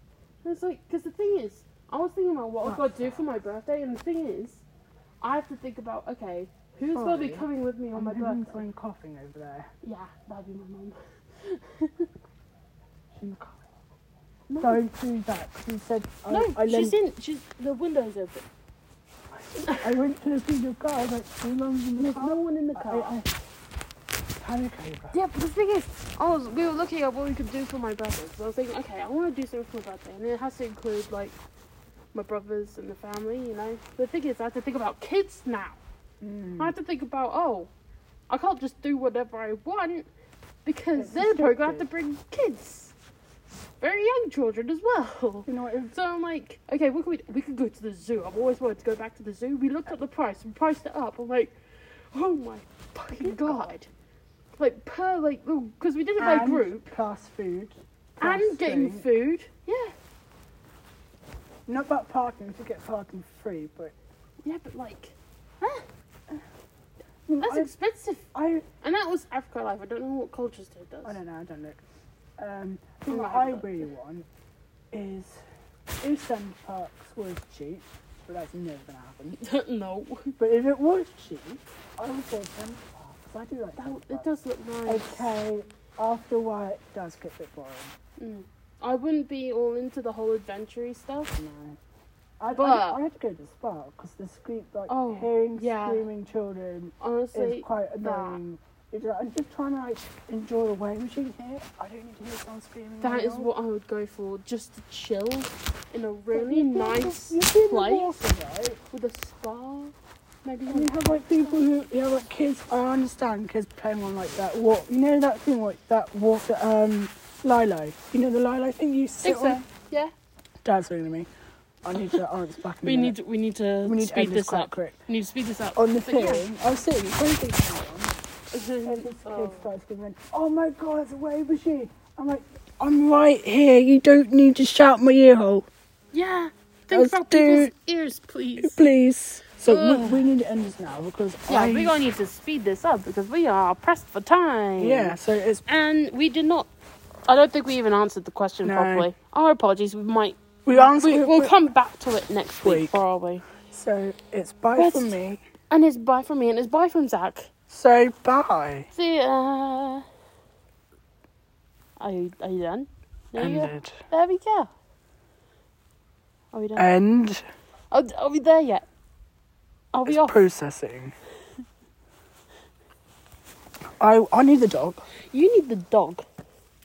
And it's like because the thing is, I was thinking about what I've got to do for my birthday, and the thing is, I have to think about okay, who's gonna be Sorry. coming with me on my I'm hearing birthday? someone coughing over there. Yeah, that'd be my mum. She's coughing. No, Don't do that. 'cause you said I, no, I, she's lent, in. She's the window's open. I went to see your car. I was like, "Your mum's in the There's car." no one in the I, car. I, panic over. yeah, but the thing is, I was we were looking at what we could do for my birthday. So I was thinking, okay, I want to do something for my birthday, and it has to include like my brothers and the family, you know. The thing is, I have to think about kids now. I have to think about oh, I can't just do whatever I want because It's they're going to have to restricted. bring kids, very young children as well. You know what? It was So I'm like, okay, what can we we could go to the zoo. I've always wanted to go back to the zoo. We looked up the price and priced it up. I'm like, oh my fucking god. Like per like because we did it by and group Plus food. plus and getting drink. food. Yeah. Not about parking. To get parking free, but Yeah, but like huh? That's I, expensive. I And that was Africa Life. I don't know what Colchester does. I don't know. I don't look. Um, the thing I'll that have a I look. really want is if Sand Parks was cheap, but that's never gonna happen. no. But if it was cheap, I would go Sand Parks. I do like That, Sand w- it Parks. does look nice. Okay, after work it does get a bit boring. Mm. I wouldn't be all into the whole adventure stuff. No. I, But- I, I had to go to the spa because the scream, like Oh, hearing yeah. screaming children Honestly, is quite that- annoying. It's like, I'm just trying to like enjoy the way machine here. I don't need to hear someone screaming. That is now. what I would go for, just to chill in a But really you've been- nice you've been to place Warsaw, right? with a spa. Maybe And you have like people who you have like kids. I understand kids playing on like that walk. You know that thing like that walk that um Lilo. You know the Lilo thing you sit think so. on. Yeah. Dad's ringing me. I need to answer back. In a We minute. need to, we need to we need to speed end this this quite up. quick. We need to speed this up. On the But yeah. thing, I was sitting. Trying to think and this Oh. kid starts screaming. Oh my god, it's a wave machine! I'm like, I'm right here. You don't need to shout my ear hole, Yeah. Think Let's about do- people's ears, please. please. So Ugh. we, we need to end this now because Yeah, I. we're gonna need to speed this up because we are pressed for time. Yeah, so it's And we did not. I don't think we even answered the question No. properly. Our apologies. We might. we answered. We, it we'll with- come back to it next Week. week, probably. So it's bye Rest. from me. And it's bye from me, and it's bye from Zach. So bye. See ya. Are you, are you done? There you go. Ended. There we go. Are we done? Eh. End. are, are we Oh, there yet? Are we It's off? processing. I I need the dog. you need the dog.